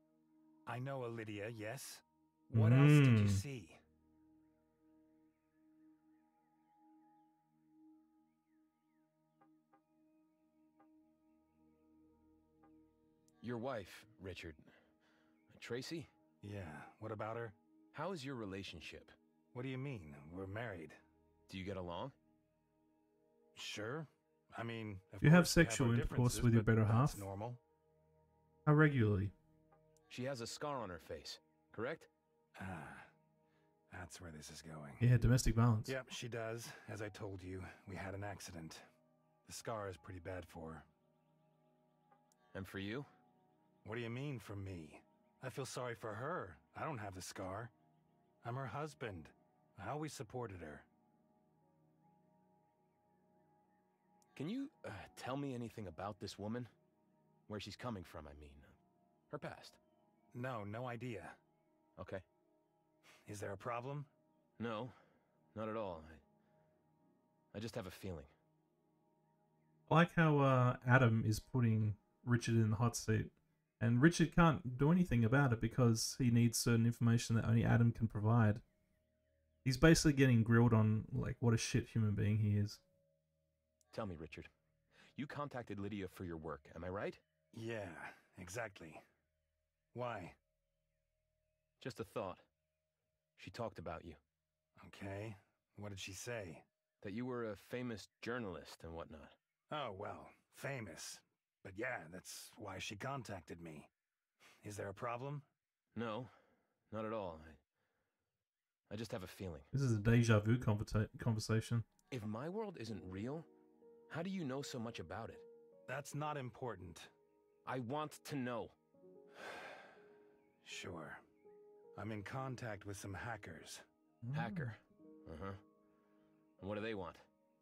I know a Lydia, yes. What else did you Mm. see? Your wife, Richard. Tracy? Yeah, what about her? How is your relationship? What do you mean? We're married. Do you get along? Sure. I mean, of You have course we our sexual intercourse with your better half? normal. How regularly? She has a scar on her face, correct? Ah, that's where this is going. Yeah, domestic violence. Yep, she does. As I told you, we had an accident. The scar is pretty bad for her. And for you? What do you mean for me? I feel sorry for her. I don't have the scar. I'm her husband. I always supported her. Can you uh, tell me anything about this woman? Where she's coming from, I mean. Her past. No, no idea. Okay. Is there a problem? No, not at all. I, I just have a feeling. I like how uh, Adam is putting Richard in the hot seat, and Richard can't do anything about it because he needs certain information that only Adam can provide. He's basically getting grilled on like what a shit human being he is. Tell me, Richard. You contacted Lydia for your work, am I right? Yeah, exactly. Why? Just a thought. She talked about you. Okay. What did she say? That you were a famous journalist and whatnot. Oh, well, famous. But yeah, that's why she contacted me. Is there a problem? No, not at all. I, I just have a feeling. This is a deja vu conversa- conversation. If my world isn't real, how do you know so much about it? That's not important. I want to know. Sure. I'm in contact with some hackers. Hacker. Uh huh. And what do they want?